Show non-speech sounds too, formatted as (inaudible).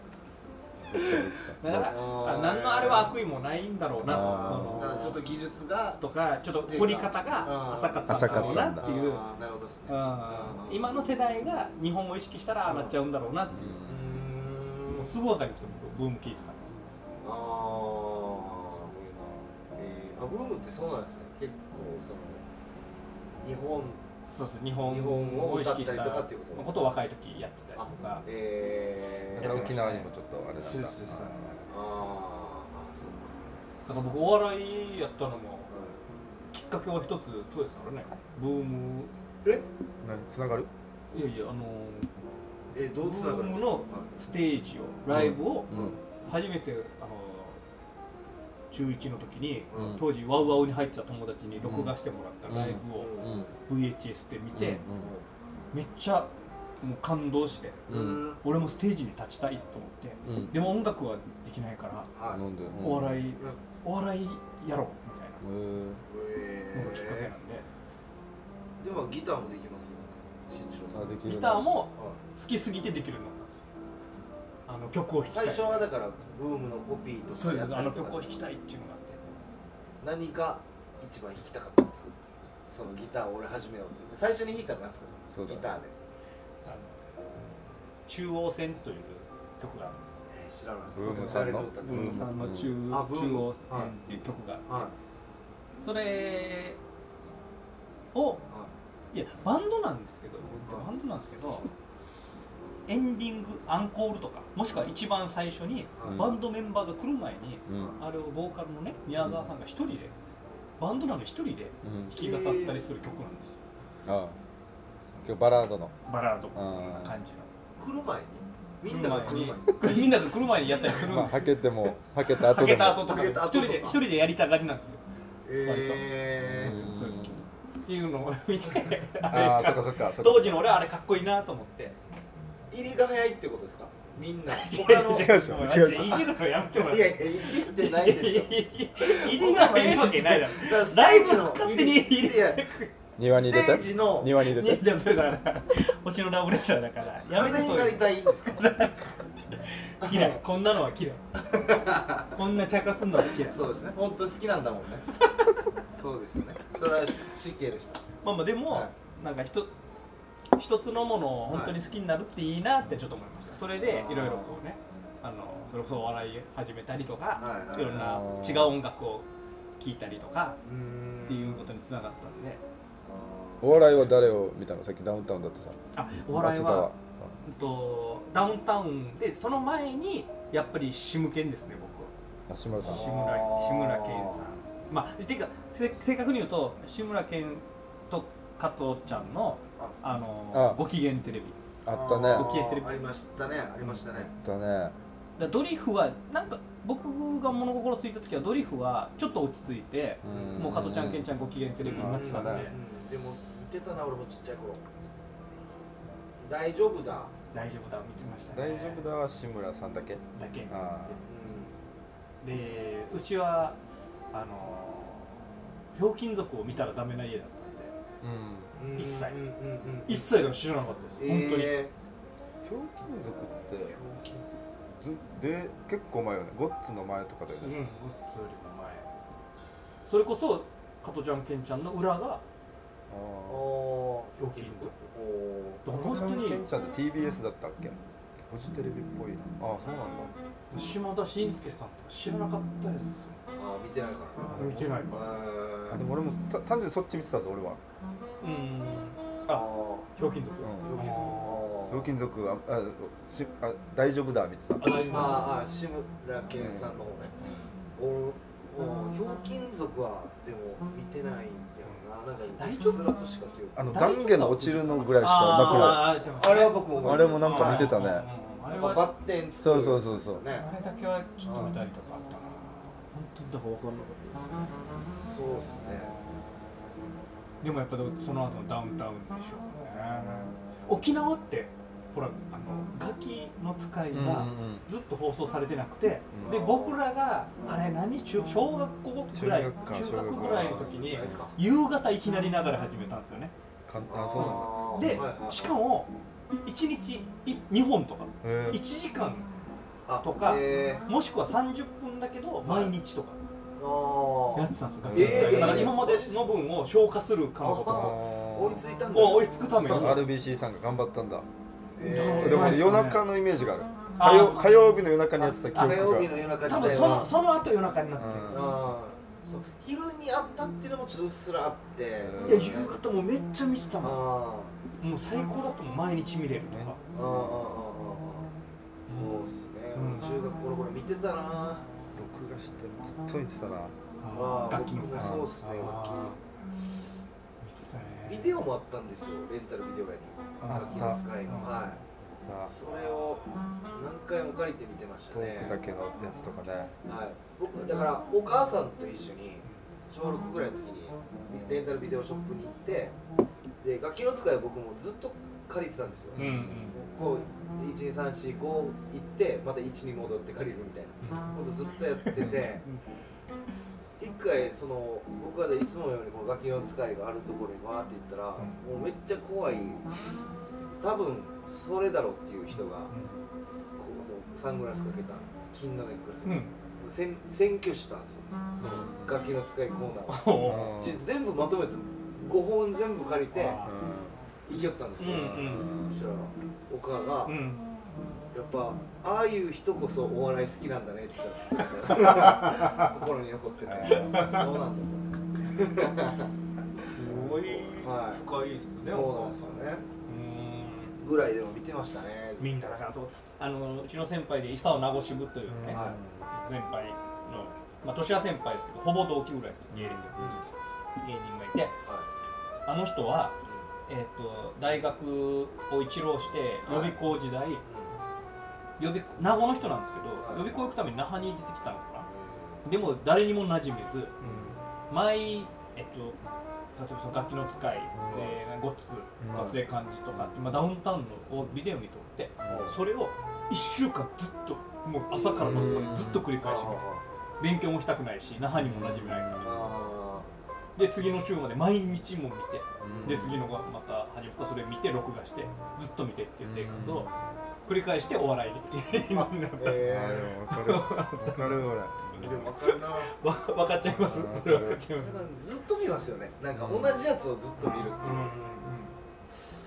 だからあ何のあれは悪意もないんだろうなとあーだからちょっそのと技術がとかちょっと掘り方が浅かったんだろうなっていうあーなるほどですねうん今の世代が日本を意識したらああなっちゃうんだろうなっていううーんもうすぐ分かりました僕ブーム聞いてたのああえー、あブームってそうなんですね結構その日本そうです日本日本をを意識し歌たったりとかっていうことことを若い時やってたりとかえー、やってま沖し縄にもちょっとあれだったそうそうそうあーあそうだかから僕お笑いやったのもきっかけは一つそうですからねブームえ何つながるいやいやあのえー、どうつながるんですかブームステージをライブをう初めてあの中1の時にうんうん当時ワウワウに入ってた友達に録画してもらったライブをうんん VHS で見てめっちゃもう感動してうんうん俺もステージに立ちたいと思ってうんうんでも音楽はできないからはい飲んでお笑いいお笑いやろうみたいえなのがーきっかけなんででもギターもできますもんね新一郎さあんできるギターもはい好きすぎてできるようになったんですよあの曲を弾きた最い初はだからブームのコピーとそうかでやっすたありのと曲をか弾きたいっていうのがあって何か一番弾きたかったんですかそのギターを俺始めようって最初に弾いたのなんですかそうだギターで、あの中央線という曲があるんですよえー知らないブームさそれんの誰歌ってブーるんでムすかさんの中,、んあブーム中央線っていう曲がある、はいそれをはいいやバンドなんですけど僕ってバンドなんですけどエンディングアンコールとかもしくは一番最初にはいバンドメンバーが来る前に、うんあれをボーカルのね宮沢さんが一人でバンドなのに一人でうん弾き語ったりする曲なんですよ、ああ今日バラードのバラードな感じの来る前にみんなが来る前ににみんなが来る前にやったりするんまあですはよけてもはけたは後けでたも後とかではけた一後人とかで一人でやりたがりなんですよえうんそういう時にっていうのを見てああそっかそっかそっか当時の俺はあれかっこいいなと思ってー、入りが早いってことですかみんな他の (laughs) 違う違う違うでしょもう違うでしょいじるのやめてもらっいてやいやいじってないですよ入りがええわけないだろだからステライブージの勝手に入いやれ庭にス出テーてジの庭に出てじゃあそれだから星のラブレターだからやめて風そにうないうりたいんですかの嫌いこんなのは嫌いこんな茶化すんのは嫌いそうですね本当好きなんだもん (laughs) ねそうですよねそれは失敬でしたまあまあでも、はなんかひと一つのものを本当に好きになるっていいなってちょっと思いましたそれであーいろいろこうねあのそれこそお笑い始めたりとか、はいはいいろんな違う音楽を聴いたりとかうーんっていうことにつながったんであーお笑いは誰を見たのさっきダウンタウンだってさあお笑い松田はうんとダウンタウンでその前にやっぱりシムケンですね僕はあ志村さん志村志村けんさんまあていうかせ正確に言うと志村けんと加藤ちゃんのあのあご機嫌テレビあったねあごっ機嫌テレビありましたねありましたねたねだドリフはなんか僕が物心ついた時はドリフはちょっと落ち着いてもう加藤ちゃんけんちゃんご機嫌テレビになってたんでうんうんでも見てたな俺もちっちゃい頃大丈夫だ大丈夫だ見てました大ね丈夫だは志村さんだけだけ見てあでうちはあのひょうきん族を見たらダメな家だったんでうんうん一切うんうんうん一切でも知らなかったです、本当にえひょうきん族ってずで結構前よねゴッツの前とかだようねん、ごっつよりも前それこそ加トちゃんけんちゃんの裏がー、あおー表記するおあ本当けにんちゃんって TBS だったっけフジテレビっぽいなああそうなんだ島田紳介さんとか知らなかったですーあー見てないから見てないかあでも俺もた単純にそっち見てたぞ俺はうんああーひょうきん族、うんひょうきん族あひょうきん族はあしあ大丈夫だ見てたあ大丈夫あーあー志村けんさんの方ね、おおひょうきん族はでも見てないんだよななんかうっすらとしか記憶あの大丈夫懺悔の落ちるのぐらいしかあーあーでもねあれは僕も覚えてるあれもなんか見てたねうんうんうんあなれんかはバッテン作るやつですよねそうそうそうあれだけはちょっと見たりとかあったな本当にだから分かんなかったですそうっすねでもやっぱでもその後のダウンタウンでしょうね沖縄ってほらあのガキの使いなくがずっと放送されてなくて、うんで僕らがあれ何中小学校ぐらい中中学か学小学校ぐらいの時にあれか夕方いきなり流れ始めたんですよね簡単そうなんだあーではいはいしかも1日2本とかへ1え時間あとかえー、もしくは30分だけど毎日とかあやーってたんですよ、えーだから今までの分を消化する感度とあか追いつーいたんだを追いつくために RBC さんが頑張ったんだえーでもないっすかね夜中のイメージがあるあ火曜そう火曜日の夜中にやってた記火憶が曜日の夜多中時分代そのはその後夜中になってるんですよあーそう昼にあったっていうのもちょっとうっすらあって、うんいや夕方もめっちゃ見てたあーもあんもう最高だったもん毎日見れるとかねーあーあーあーそうっすね、うん中学この頃見てたな録画してずっと見てたなあー楽器の使いそうっすね楽器見てたねビデオもあったんですよレンタルビデオ屋にあ楽器の使いのうんはさいそれを何回も借りて見てましたあトねークだけのやつとかねはい、僕だからお母さんと一緒に小6ぐらいの時にレンタルビデオショップに行ってで楽器の使いを僕もずっと借りてたんですよ、うんうんこう12345行ってまた1に戻って借りるみたいなことずっとやってて一回その僕がいつものようにこの楽器の使いがあるところにわーって行ったらもうめっちゃ怖い多分それだろうっていう人がこうサングラスかけた金のネックレス、うんうんせん占拠したんですよその楽器の使いコーナーをおーし全部まとめて5本全部借りてあ行きよったんですうよ、んうんそしたらお母が、うやっんぱああいう人こそお笑い好きなんだねって言っ (laughs) たら心に残っててそうなんだとすごいはい深いですね、そうなんですよねうぐらいでも見てましたねんみんなだからあとあのうちの先輩で伊佐尾名護支部というね、は先輩のまあ年は先輩ですけどほぼ同期ぐらいです芸歴芸人がいては、あの人はいえー、と大学を一浪して予備校時代、予備校名護の人なんですけど、はい予備校行くために那覇に出てきたのかなでも誰にも馴染めず毎えっと例えばその楽器の使い、えー、ゴッツうん学生感じとかって、まあ、ダウンタウンのをビデオに撮ってそれを1週間ずっともう朝から晩までずっと繰り返し勉強もしたくないし那覇にも馴染めないからで次の週まで毎日も見てで次のがまた始まったそれ見て録画してずっと見てっていう生活を繰り返してお笑いに (laughs) なるえ分かる分かる俺ー、でも分かるなわ分かっちゃいますあーそれ分かっちゃいますずっと見ますよねなんか同じやつをずっと見るってうんうんういうん